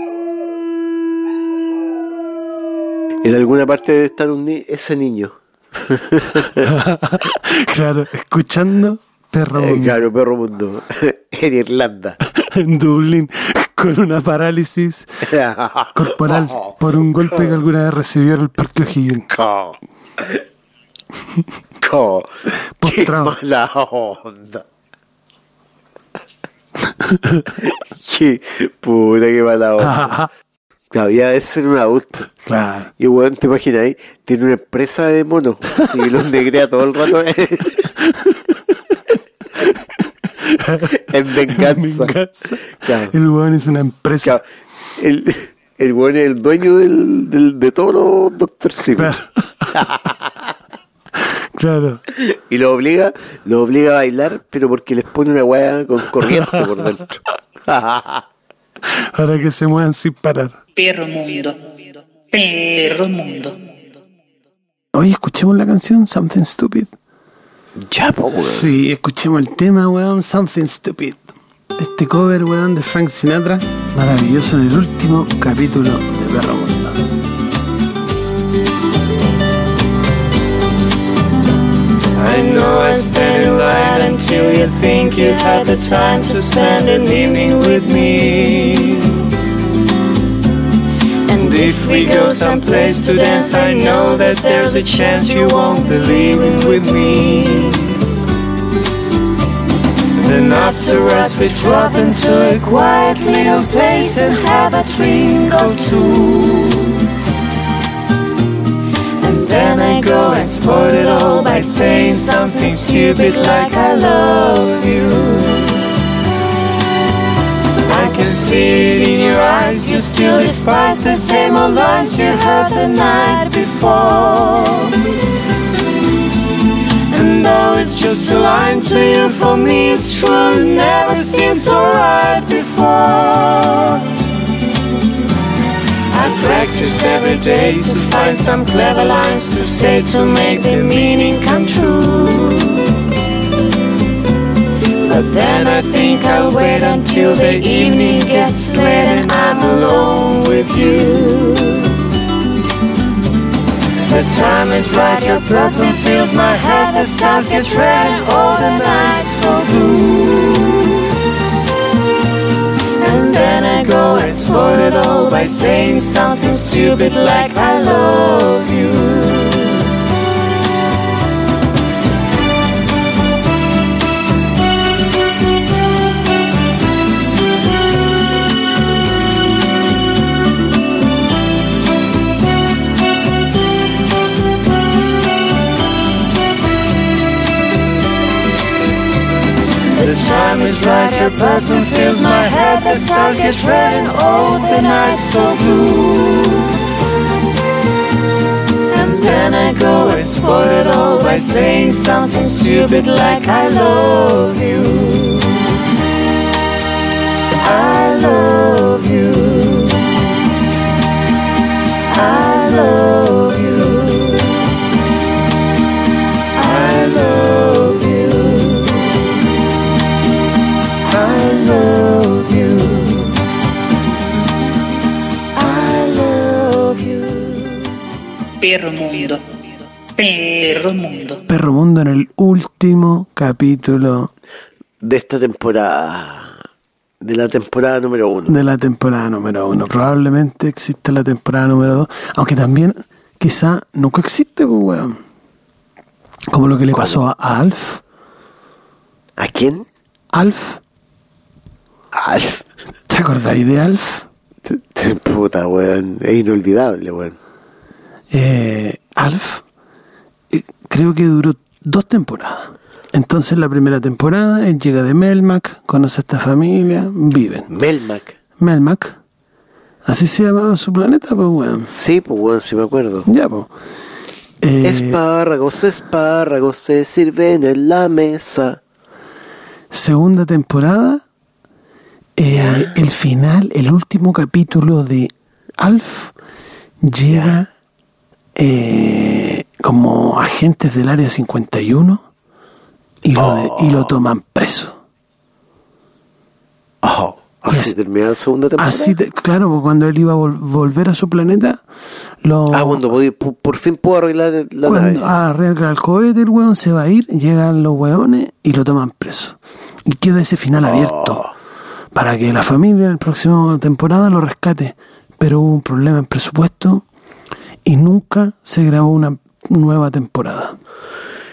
En alguna parte debe estar un ni- ese niño. Claro, escuchando perro Eh, Bondi claro, perro mundo. En Irlanda. en Dublín con una parálisis corporal Oh. por un golpe que alguna vez recibió en el Parque O'Higgins. Co. Co. Qué Postrado. mala onda. qué puta, qué mala onda. Todavía es ser un adulto. Claro. Y weón, te imaginas ahí, tiene una empresa de monos. Así que los negrea todo el rato. en venganza. Venganza. Claro. El weón es una empresa. Claro, El, el weón es el dueño del, del- de todos los Doctor Simi. Claro. Claro. Y lo obliga, lo obliga a bailar, pero porque les pone una weá con corriente por dentro. Para que se muevan sin parar. Perro mundo. Perro mundo. Oye, escuchemos la canción Something Stupid. ya, po, weón. Sí, escuchemos el tema, weón, Something Stupid. Este cover, weón, de Frank Sinatra, maravilloso en el último capítulo de Perro Mundo. I know I stand in line until you think you have the time to spend an evening with me. And if we go someplace to dance, I know that there's a chance you won't be leaving with me. Then after us, we drop into a quiet little place and have a drink or two. And then I go and spoil it all by saying something stupid like I love you. I can see it in your eyes, you still despise the same old lines you had the night before. And though it's just a line to you, for me it's true, it never seems so right before. I practice every day to find some clever lines to say to make the meaning come true. But then I think I'll wait until the evening gets late and I'm alone with you. The time is right, your perfume fills my head, the stars get red and all the nights so blue. And then I go and spoil it all by saying something stupid like I love you. feels right, your perfume fills my head. The stars get red and oh, the night's so blue. And then I go and spoil it all by saying something stupid like I love you. I love you. I love you. I love you. I love you. I love you. Perro mundo. Perro mundo. Perro Mundo en el último capítulo de esta temporada, de la temporada número uno. de la temporada número uno. Probablemente existe la temporada número dos, aunque también quizá nunca existe, pues, weón. Como lo que le pasó a Alf. ¿A quién? Alf, Alf. ¿te acordáis de Alf? T- t- Puta, weón. Es inolvidable, weón. Eh, Alf eh, creo que duró dos temporadas. Entonces la primera temporada él llega de Melmac, conoce a esta familia, viven. Melmac. Melmac, así se llamaba su planeta, pues weón. Sí, pues weón, sí me acuerdo. Ya, pues. Eh, Espárragos, espárragos se sirven en la mesa. segunda temporada, eh, el final, el último capítulo de Alf llega eh, como agentes del área 51 y lo, de- y lo toman preso. Oh, así Yes. terminaba la segunda temporada. Así, te- claro, porque cuando él iba a vol- volver a su planeta, lo Ah, cuando podí- pu- por fin puedo arreglar la Oh. cuando nave. arregla el cohete, el weón se va a ir, llegan los weones y lo toman preso. Y queda ese final Oh. abierto para que la familia en la próxima temporada lo rescate. Pero hubo un problema en presupuesto y nunca se grabó una nueva temporada.